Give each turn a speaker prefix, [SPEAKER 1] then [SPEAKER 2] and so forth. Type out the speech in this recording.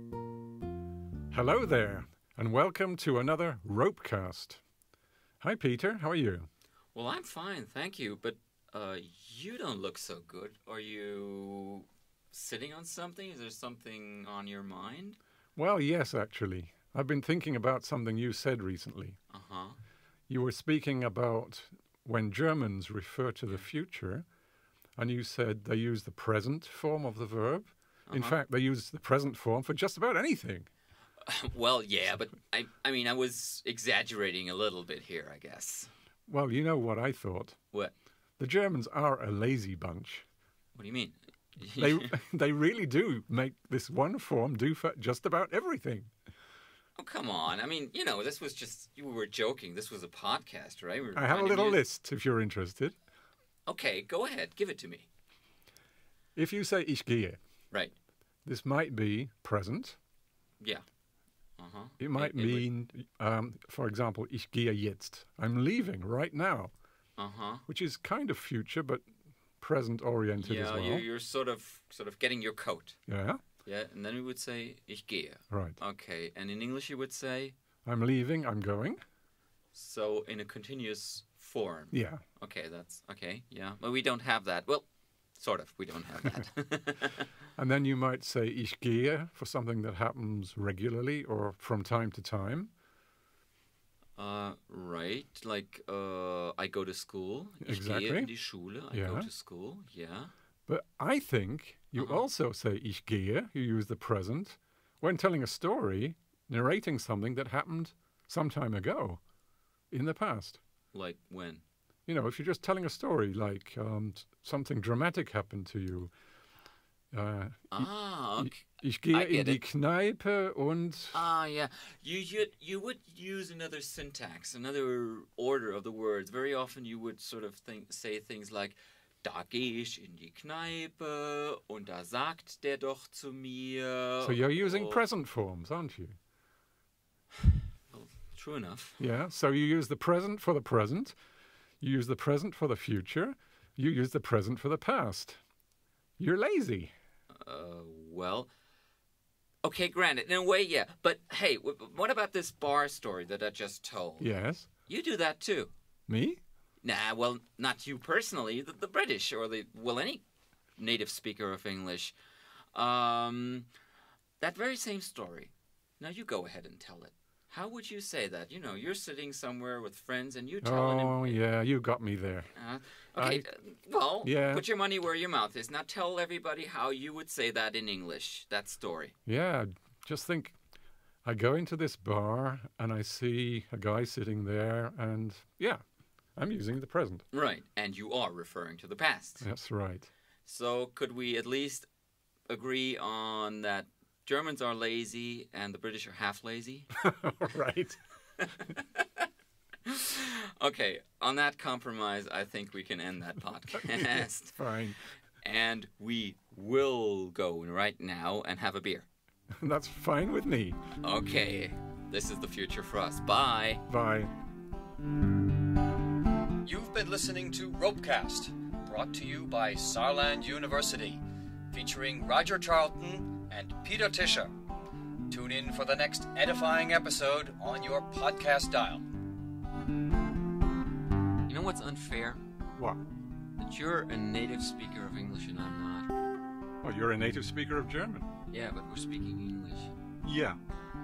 [SPEAKER 1] Hello there, and welcome to another Ropecast. Hi, Peter. How are you?
[SPEAKER 2] Well, I'm fine, thank you. But uh, you don't look so good. Are you sitting on something? Is there something on your mind?
[SPEAKER 1] Well, yes, actually. I've been thinking about something you said recently.
[SPEAKER 2] Uh huh.
[SPEAKER 1] You were speaking about when Germans refer to the future, and you said they use the present form of the verb. In
[SPEAKER 2] Uh-huh.
[SPEAKER 1] fact, they use the present form for just about anything.
[SPEAKER 2] well, yeah, but I, I mean, I was exaggerating a little bit here, I guess.
[SPEAKER 1] Well, you know what I thought.
[SPEAKER 2] What?
[SPEAKER 1] The Germans are a lazy bunch.
[SPEAKER 2] What do you mean?
[SPEAKER 1] They they really do make this one form do for just about everything.
[SPEAKER 2] Oh, come on. I mean, you know, this was just you were joking. This was a podcast, right? We
[SPEAKER 1] I have a little list if you're interested.
[SPEAKER 2] Okay, go ahead. Give it to me.
[SPEAKER 1] If you say ich gehe,
[SPEAKER 2] Right.
[SPEAKER 1] this might be present.
[SPEAKER 2] Yeah. Uh huh.
[SPEAKER 1] It might mean, um, for example, ich gehe jetzt. I'm leaving right now,
[SPEAKER 2] Uh huh.
[SPEAKER 1] which is kind of future but present oriented
[SPEAKER 2] Yeah,
[SPEAKER 1] as well.
[SPEAKER 2] you're, you're sort of sort of getting your coat.
[SPEAKER 1] Yeah,
[SPEAKER 2] Yeah, and then we would say ich gehe.
[SPEAKER 1] right.
[SPEAKER 2] Okay, and in English you would say
[SPEAKER 1] I'm leaving. I'm going.
[SPEAKER 2] so in a continuous form.
[SPEAKER 1] Yeah.
[SPEAKER 2] Okay, that's okay. Yeah, but we don't have that. Well, sort of. We don't have that.
[SPEAKER 1] And then you might say ich gehe for something that happens regularly or from time to time.
[SPEAKER 2] uh, right, like uh, I go to school. Ich gehe
[SPEAKER 1] Exactly.
[SPEAKER 2] in die Schule. I go to school. Yeah.
[SPEAKER 1] But I think you
[SPEAKER 2] Uh-huh.
[SPEAKER 1] also say ich gehe, you use the present, when telling a story, narrating something that happened some time ago in the past.
[SPEAKER 2] Like when?
[SPEAKER 1] You know, if you're just telling a story, like um, something dramatic happened to you. Uh,
[SPEAKER 2] Ah, okay.
[SPEAKER 1] ich gehe in die
[SPEAKER 2] it.
[SPEAKER 1] Kneipe und.
[SPEAKER 2] Ah, yeah. You you you would use another syntax, another order of the words. Very often, you would sort of think, say things like, "Da gehe ich in die Kneipe und da sagt der doch zu mir."
[SPEAKER 1] So you're using
[SPEAKER 2] or-
[SPEAKER 1] present forms, aren't you?
[SPEAKER 2] True enough.
[SPEAKER 1] Yeah. So you use the present for the present, you use the present for the future, you use the present for the past. You're lazy.
[SPEAKER 2] Uh, well, okay, granted, in a way, yeah. But hey, what about this bar story that I just told?
[SPEAKER 1] Yes.
[SPEAKER 2] You do that too.
[SPEAKER 1] Me?
[SPEAKER 2] Nah, well, not you personally, the, the British or the well, any native speaker of English. Um, that very same story. Now you go ahead and tell it. How would you say that? You know, you're sitting somewhere with friends and you tell an
[SPEAKER 1] Oh, yeah, you got me there.
[SPEAKER 2] Uh, okay,
[SPEAKER 1] I-
[SPEAKER 2] uh, well,
[SPEAKER 1] Yeah.
[SPEAKER 2] put your money where your mouth is. Now tell everybody how you would say that in English. That story.
[SPEAKER 1] Yeah, just think I go into this bar and I see a guy sitting there, and yeah, I'm using the present.
[SPEAKER 2] Right, and you are referring to the past.
[SPEAKER 1] That's right.
[SPEAKER 2] So could we at least agree on that Germans are lazy and the British are half lazy?
[SPEAKER 1] right.
[SPEAKER 2] okay, on that compromise, I think we can end that podcast.
[SPEAKER 1] Fine.
[SPEAKER 2] and we will go right now and have a beer.
[SPEAKER 1] That's fine with me.
[SPEAKER 2] Okay, this is the future for us. Bye.
[SPEAKER 1] Bye.
[SPEAKER 3] You've been listening to Ropecast, brought to you by Saarland University, featuring Roger Charlton and Peter Tischer. Tune in for the next edifying episode on your podcast dial.
[SPEAKER 2] You know what's unfair?
[SPEAKER 1] What?
[SPEAKER 2] That you're a native speaker of English and I'm not.
[SPEAKER 1] Oh, you're a native speaker of German.
[SPEAKER 2] Yeah, but we're speaking English.
[SPEAKER 1] Yeah.